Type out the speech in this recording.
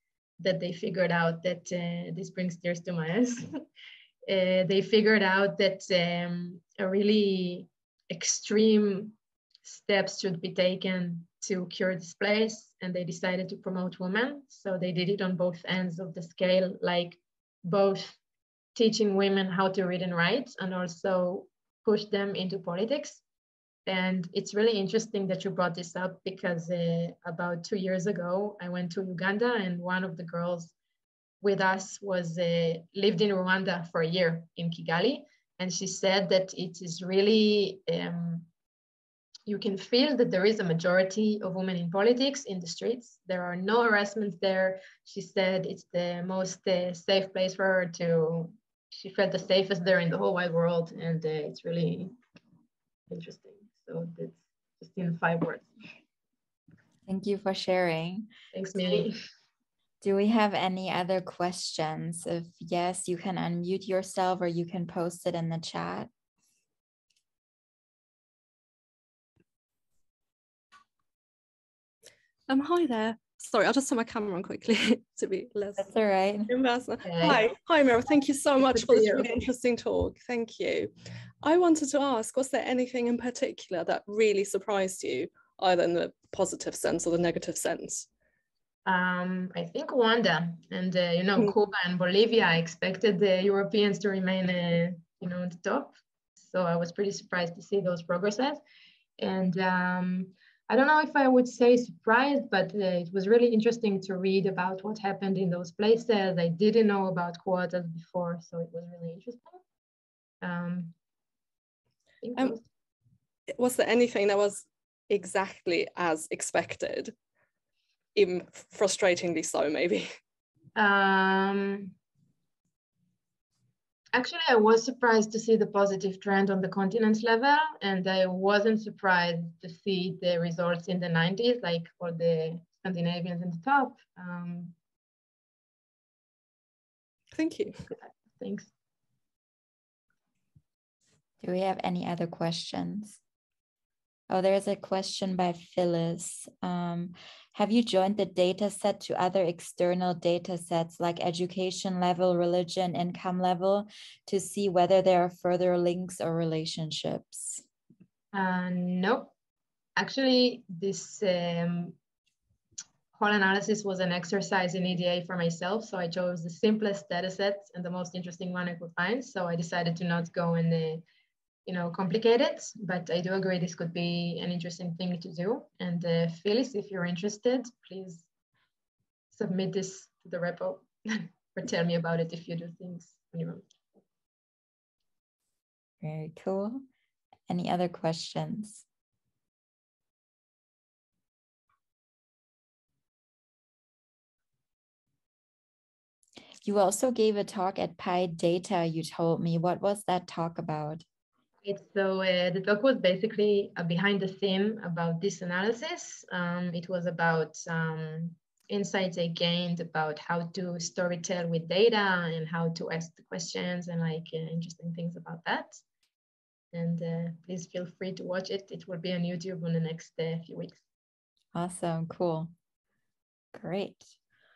that they figured out that uh, this brings tears to my eyes. uh, they figured out that um, a really extreme steps should be taken to cure this place, and they decided to promote women. So they did it on both ends of the scale, like both teaching women how to read and write, and also push them into politics. And it's really interesting that you brought this up because uh, about two years ago, I went to Uganda and one of the girls with us was uh, lived in Rwanda for a year in Kigali. And she said that it is really, um, you can feel that there is a majority of women in politics in the streets. There are no harassments there. She said it's the most uh, safe place for her to, she felt the safest there in the whole wide world. And uh, it's really interesting. So that's just in five words. Thank you for sharing. Thanks, Miri. Do we have any other questions? If yes, you can unmute yourself or you can post it in the chat. Um, hi there. Sorry, I'll just turn my camera on quickly to be less. That's all right. Okay. Hi, hi, Mira. Thank you so much for this really interesting talk. Thank you. I wanted to ask, was there anything in particular that really surprised you, either in the positive sense or the negative sense? Um, I think Rwanda and uh, you know mm. Cuba and Bolivia. I expected the Europeans to remain, uh, you know, on the top. So I was pretty surprised to see those progresses. And um, I don't know if I would say surprised, but uh, it was really interesting to read about what happened in those places. I didn't know about quotas before, so it was really interesting. Um, um, was, there anything that was exactly as expected? Even frustratingly so, maybe. Um, actually, I was surprised to see the positive trend on the continent level, and I wasn't surprised to see the results in the 90s, like for the Scandinavians in the top. Um, Thank you. Thanks. Do we have any other questions? Oh, there's a question by Phyllis. Um, have you joined the data set to other external data sets like education level, religion, income level to see whether there are further links or relationships? Uh, no. Actually, this um, whole analysis was an exercise in EDA for myself. So I chose the simplest data sets and the most interesting one I could find. So I decided to not go in the you know, complicated, but I do agree this could be an interesting thing to do. And uh, Phyllis, if you're interested, please submit this to the repo or tell me about it if you do things on your own. Very cool. Any other questions? You also gave a talk at PyData, you told me. What was that talk about? So uh, the talk was basically a behind the scene about this analysis. Um, it was about um, insights I gained about how to storytell with data and how to ask the questions and like uh, interesting things about that. And uh, please feel free to watch it. It will be on YouTube in the next uh, few weeks. Awesome, cool. Great.